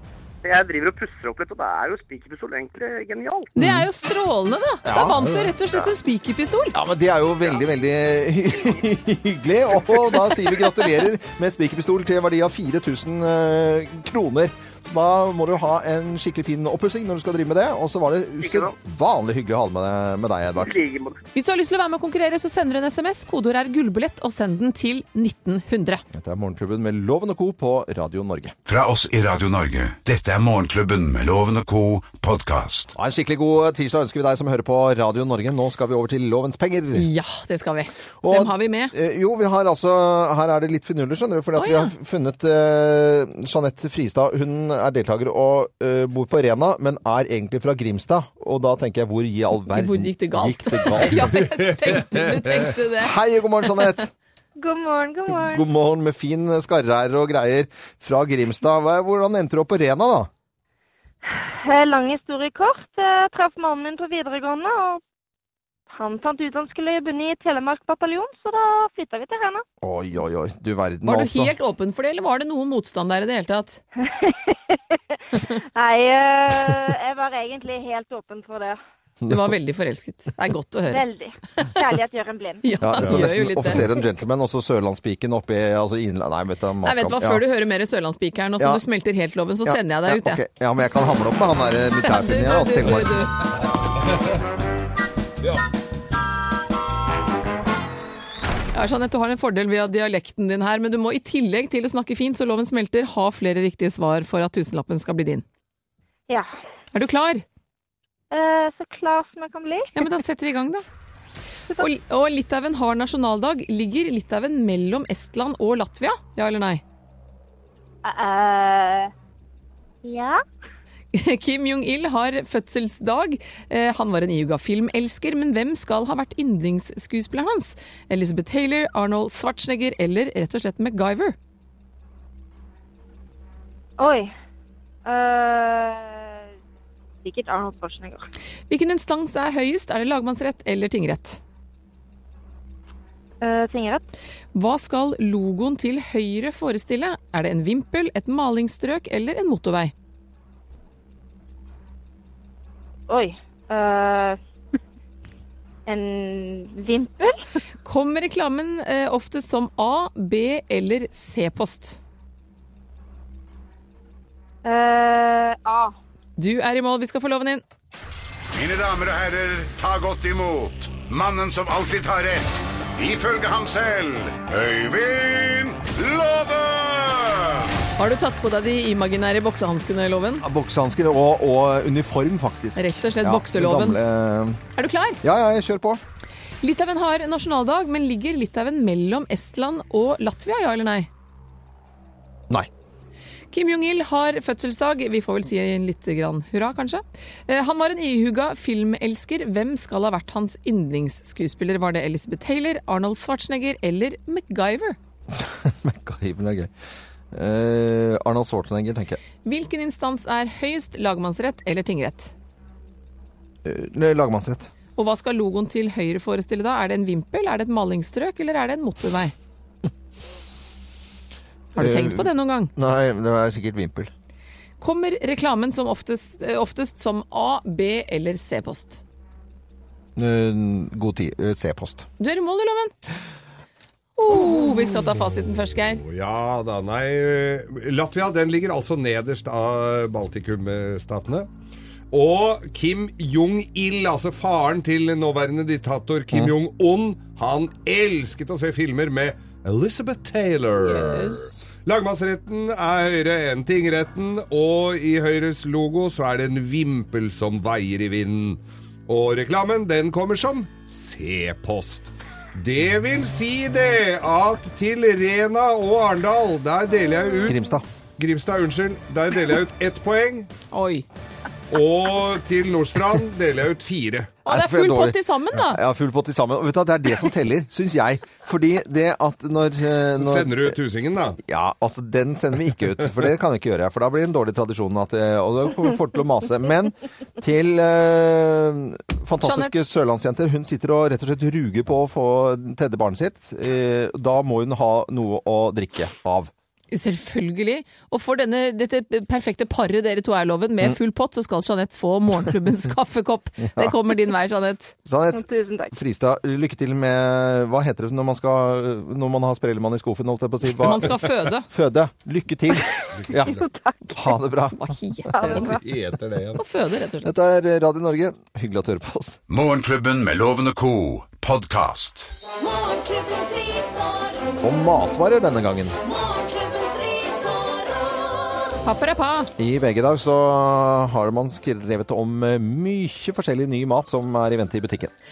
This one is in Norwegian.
Jeg driver og pusser opp litt, og det er jo spikerpistol egentlig genialt. Det er jo strålende, da! Da Mm. Ja. vant du rett og slett en spikerpistol. Ja, men Det er jo veldig, veldig hyggelig. Og da sier vi gratulerer med spikerpistol til en verdi av 4000 eh, kroner. Så da må du ha en skikkelig fin oppussing når du skal drive med det. Og så var det usedvanlig hyggelig å ha det med, med deg, I Edvard. like måte. Hvis du har lyst til å være med og konkurrere, så sender du en SMS. Kodeord er 'gullbillett', og send den til 1900. Dette er Morgenklubben med Loven og Co. på Radio Norge. Fra oss i Radio Norge. Dette er Morgenklubben med Loven og co. podkast. Ha en skikkelig god tirsdag ønsker vi deg som hører på Radio Norge. Nå skal vi over til Lovens penger. Ja, det skal vi. Og- Hvem har vi med? Eh, Jo, vi har altså Her er det litt finurlig, skjønner du. Fordi at Å, vi ja. har funnet eh, Jeanette Fristad. Hun er deltaker og eh, bor på Rena, men er egentlig fra Grimstad. Og da tenker jeg, hvor i all verden Hvor gikk det galt? Gikk det galt? Ja, jeg tenkte du tenkte det. Hei og god morgen, Jeanette. God morgen, god morgen. God morgen med fin skarrær og greier fra Grimstad. Hva- Hvordan endte du opp på Rena, da? Eh, Lang historie kort. Jeg traff mannen min på videregående og Han fant ut han skulle begynne i Telemark bataljon, så da flytta vi til Rena. Oi, oi, oi. Du verden, Var du altså. helt åpen for det, eller var det noen motstand der i det hele tatt? Nei, eh, jeg var egentlig helt åpen for det. Du var veldig forelsket. Det er godt å høre. Veldig. Kjærlighet gjør en blind. Ja, Ja, jeg tror det gjør jo nesten litt det. offiser en gentleman, og så Sørlandspiken oppi altså innland... Nei, vet du, Nei, vet du hva, maken. Før du Ja. hører mer Sørlandspikeren, og så Ja. du smelter helt loven, så Ja, sender jeg deg ut, ja, jeg. ok. Ja, men jeg kan hamle opp med han der militærfyren igjen. altså, du, du, Telemark. du, du. Ja, Jeanette, du har en fordel via dialekten din her, men du må i tillegg til å snakke fint så loven smelter, ha flere riktige svar for at tusenlappen skal bli din. Ja. Er du klar? Eh, så klar som jeg kan bli. Ja, men da setter vi i gang, da. Og, og Litauen har nasjonaldag. Ligger Litauen mellom Estland og Latvia? Ja eller nei? Eh, ja. Kim Jong-il har fødselsdag. Eh, Han var en iuga-filmelsker, men hvem skal ha vært yndlingsskuespilleren hans? Elizabeth Taylor, Arnold Schwarzenegger eller rett og slett MacGyver? Oi. Eh, sikkert Arnold Schwarzenegger. Hvilken instans er høyest? Er det lagmannsrett eller tingrett? Eh, Tingrett. Hva skal logoen til høyre forestille? Er det en vimpel, et malingsstrøk eller en motorvei? Oi. Eh, en vimpel. Kommer reklamen eh, oftest som A, B eller C-post? Eh, ah. Du er i mål, vi skal få loven inn. Mine damer og herrer, ta godt imot mannen som alltid tar rett. Ifølge ham selv Øyvind Låve! Har du tatt på deg de imaginære boksehanskene, Loven? Ja, Boksehansker og, og uniform, faktisk. Rett og slett den bokseloven. gamle- Er du klar? Ja, ja, jeg kjør på. Litauen har nasjonaldag, men ligger Litauen mellom Estland og Latvia, ja eller nei? Nei. Kim Jong-il har fødselsdag, vi får vel si en lite grann hurra, kanskje. Eh, Han var en ihuga filmelsker. Hvem skal ha vært hans yndlingsskuespiller? Var det Elizabeth Taylor, Arnold Schwarzenegger eller MacGyver? MacGyver er gøy. Eh, Arnold Schwarzenegger, tenker jeg. Hvilken instans er høyest, lagmannsrett eller tingrett? Eh, nei, lagmannsrett. Og hva skal logoen til høyre forestille da? Er det en vimpel, er det et malingsstrøk eller er det en motorvei? Har du tenkt på det noen gang? Nei, det er sikkert vimpel. Kommer reklamen som oftest, eh, oftest som A, B eller C-post? Eh, god tid. Eh, C-post. Du er i mål, i Loven. Oh, vi skal ta fasiten først, Geir. Ja da, nei eh, Latvia den ligger altså nederst av Baltikum-statene. Og Kim Jong-il, altså faren til nåværende diktator Kim Jong-un, han elsket å se filmer med Elizabeth Taylor. Yes. Lagmannsretten er høyere enn tingretten, og i Høyres logo så er det en vimpel som veier i vinden. Og reklamen, den kommer som C-post. Det vil si det at til Rena og Arendal, der deler jeg ut Grimstad. Grimstad, unnskyld. Der deler jeg ut ett poeng. Oi. Og til Nordstrand deler jeg ut fire. Å, det er for jeg full dårlig. pott til sammen, da. Ja, full pott til sammen. Og vet du, hva, Det er det som teller, syns jeg. Fordi det at når, eh, Så når sender du ut tusingen, da. Ja, altså den sender vi ikke ut, for det kan vi ikke gjøre. For da blir det en dårlig tradisjon, at, eh, og da kommer vi fort til å mase. Men til eh, fantastiske sørlandsjenter. Hun sitter og rett og slett ruger på å få tredje barnet sitt. Eh, da må hun ha noe å drikke av. Selvfølgelig. Og for denne, dette perfekte paret dere to er, Loven, Mm. med full pott, så skal Jeanette få morgenklubbens kaffekopp. Det kommer din vei, Jeanette. Jeanette Tusen takk. Fristad, lykke til med Hva heter det når man, skal, når man har sprellemann i skuffen, holdt jeg på å si? Hva? Man skal føde. Føde. Lykke til. Ja. Ha det bra. Hva heter det? Heter det igjen. Å føde, rett og slett. Dette er Radio Norge. Hyggelig at du hører på oss. Morgenklubben med Loven og co. podkast. Morgenklubbens risår, Og matvarer denne gangen. morgenklubbens risår og Paparapa. I VG i dag så har man skrevet om eh, mye forskjellig ny mat som er i vente i butikken.